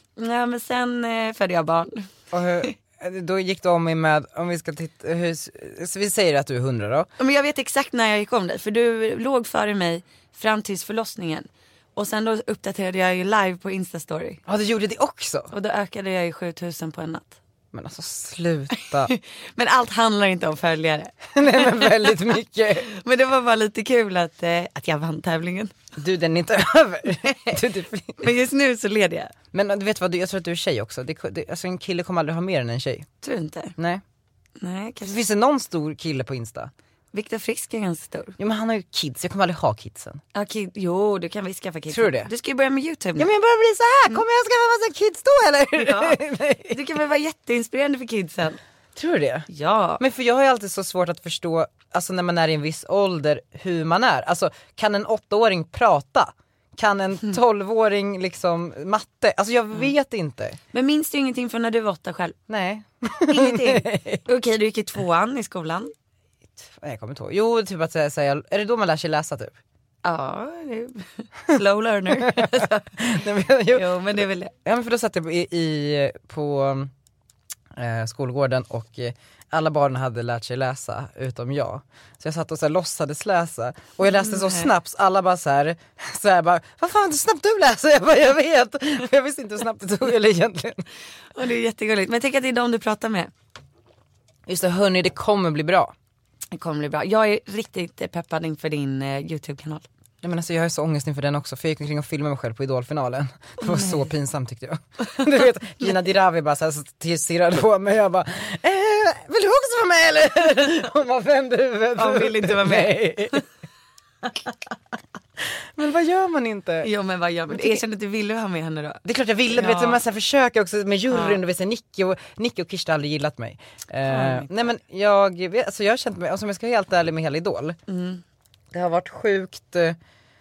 Ja men sen eh, födde jag barn. Och hur, då gick du om mig med, om vi ska titta, hur, så vi säger att du är 100 då. Ja, Men jag vet exakt när jag gick om dig för du låg före mig fram tills förlossningen. Och sen då uppdaterade jag ju live på Instastory. Ja du gjorde det också? Och då ökade jag ju 7000 på en natt. Men alltså sluta. Men allt handlar inte om följare. Nej men väldigt mycket. Men det var bara lite kul att, eh, att jag vann tävlingen. Du den är inte över. Du, du, Men just nu så leder jag. men äh, du vet vad, du- jag tror att du är tjej också. Det, det, alltså en kille kommer aldrig ha mer än en tjej. Tror du inte? Nej. Nej, kanske. Finns det någon stor kille på Insta? Viktor Frisk är ganska stor. Jo men han har ju kids, jag kommer aldrig ha kidsen. Okej, jo du kan visst skaffa kids. Tror du det? Du ska ju börja med YouTube nu. Ja men jag börjar bli så här. kommer jag skaffa massa kids då eller? Nej. Du kan väl vara jätteinspirerande för kidsen? Tror du det? Ja. Men för jag har ju alltid så svårt att förstå, alltså när man är i en viss ålder, hur man är. Alltså kan en åttaåring prata? Kan en tolvåring liksom matte? Alltså jag vet inte. Men minns du ingenting från när du var åtta själv? Nej. Ingenting? Okej, du gick i tvåan i skolan. Nej, Jag kommer inte ihåg. Jo typ att säga, säga, är det då man lär sig läsa typ? Ja, det- slow learner. Nej, men, jo. jo men det är väl det. Ja men för då satt jag i, i, på eh, skolgården och eh, alla barnen hade lärt sig läsa utom jag. Så jag satt och så här, låtsades läsa och jag läste så snabbt så alla bara så här, så här bara, vad fan hur snabbt du läser? Jag bara, jag vet. För jag visste inte hur snabbt det tog eller egentligen. Och det är jättegulligt. Men tänk att det är de du pratar med. Just det hörni det kommer bli bra. Det kommer bli bra. Jag är riktigt eh, peppad inför din eh, YouTube-kanal. Nej, men alltså, jag har så ångest inför den också för jag gick omkring och filmade mig själv på idolfinalen. Det var så pinsamt tyckte jag. Du vet Gina Dirawi bara så här så stirrade på mig jag bara eh, vill du också vara med eller? Hon bara vände huvudet. Hon vill inte vara med. Nej. men vad gör man inte? Jo men vad gör man? Erkänn att du ville ha med henne då. Det är klart jag ville, du vet Ja. man så här försöker också med juryn, du vet så här, Nicky och, Nicky och Kirsta har aldrig gillat mig. Eh, nej men jag, vet- alltså jag har känt mig, alltså om jag ska vara helt ärlig med hela Idol. Mm. Det har varit sjukt, eh,